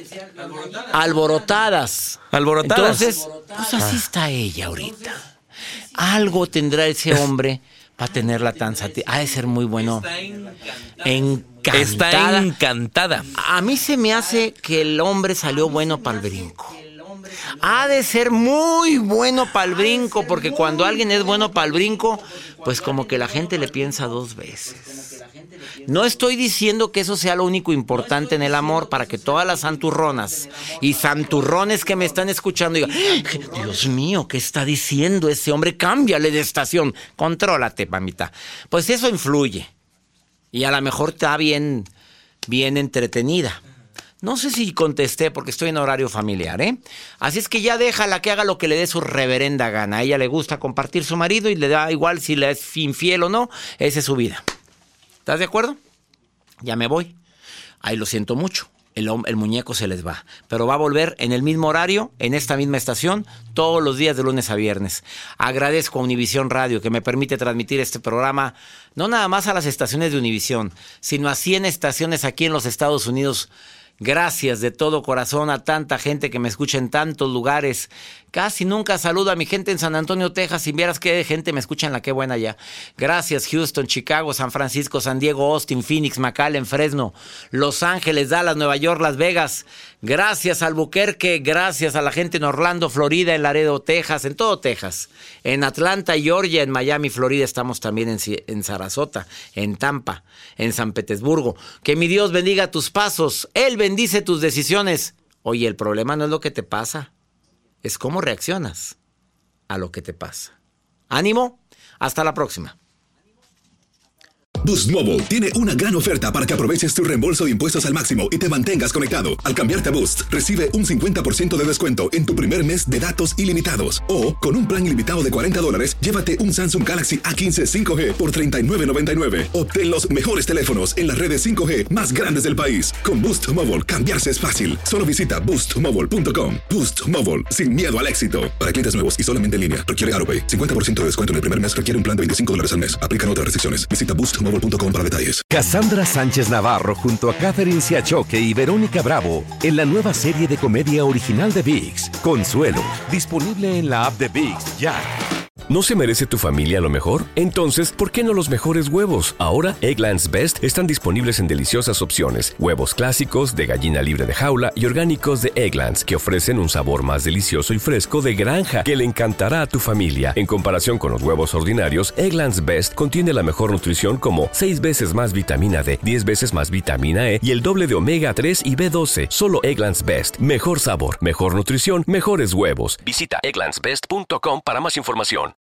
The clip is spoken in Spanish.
alborotadas. Alborotadas. Entonces, pues así está ella ahorita. Algo tendrá ese hombre para tenerla tan satisfecha. Ha de ser muy bueno. Encantada. Está encantada. A mí se me hace que el hombre salió bueno para el brinco. Ha de ser muy bueno para el brinco, porque cuando alguien es bueno para el brinco, pues como que la gente le piensa dos veces. No estoy diciendo que eso sea lo único importante en el amor para que todas las santurronas y santurrones que me están escuchando digan, "Ah, Dios mío, ¿qué está diciendo ese hombre? Cámbiale de estación, contrólate, mamita. Pues eso influye. Y a lo mejor está bien, bien entretenida. No sé si contesté porque estoy en horario familiar, ¿eh? Así es que ya déjala que haga lo que le dé su reverenda gana. A ella le gusta compartir su marido y le da igual si le es infiel o no, esa es su vida. ¿Estás de acuerdo? Ya me voy. Ahí lo siento mucho. El, muñeco se les va. Pero va a volver en el mismo horario, en esta misma estación, todos los días de lunes a viernes. Agradezco a Univisión Radio que me permite transmitir este programa, no nada más a las estaciones de Univisión, sino a 100 estaciones aquí en los Estados Unidos. Gracias de todo corazón a tanta gente que me escucha en tantos lugares. Casi nunca saludo a mi gente en San Antonio, Texas. Si vieras qué gente me escucha en la qué buena ya. Gracias Houston, Chicago, San Francisco, San Diego, Austin, Phoenix, McAllen, Fresno, Los Ángeles, Dallas, Nueva York, Las Vegas. Gracias Albuquerque, gracias a la gente en Orlando, Florida, en Laredo, Texas, en todo Texas. En Atlanta, Georgia, en Miami, Florida, estamos también en, en Sarasota, en Tampa, en San Petersburgo. Que mi Dios bendiga tus pasos, Él bendice tus decisiones. Oye, el problema no es lo que te pasa, es cómo reaccionas a lo que te pasa. Ánimo, hasta la próxima. Boost Mobile tiene una gran oferta para que aproveches tu reembolso de impuestos al máximo y te mantengas conectado. Al cambiarte a Boost, recibe un 50% de descuento en tu primer mes de datos ilimitados. O, con un plan ilimitado de 40 dólares, llévate un Samsung Galaxy A15 5G por $39.99. Obtén los mejores teléfonos en las redes 5G más grandes del país. Con Boost Mobile, cambiarse es fácil. Solo visita boostmobile.com. Boost Mobile, sin miedo al éxito. Para clientes nuevos y solamente en línea, requiere AroPay. 50% de descuento en el primer mes requiere un plan de 25 dólares al mes. Aplican otras restricciones. Visita boostmobile.com. Boostmobile.com para detalles. Cassandra Sánchez Navarro junto a Catherine Siachoque y Verónica Bravo en la nueva serie de comedia original de VIX, Consuelo, disponible en la app de VIX ya. ¿No se merece tu familia lo mejor? Entonces, ¿por qué no los mejores huevos? Ahora, Egglands Best están disponibles en deliciosas opciones. Huevos clásicos, de gallina libre de jaula y orgánicos de Egglands, que ofrecen un sabor más delicioso y fresco de granja que le encantará a tu familia. En comparación con los huevos ordinarios, Egglands Best contiene la mejor nutrición como 6 veces más vitamina D, 10 veces más vitamina E y el doble de omega 3 y B12. Solo Egglands Best. Mejor sabor, mejor nutrición, mejores huevos. Visita egglandsbest.com para más información.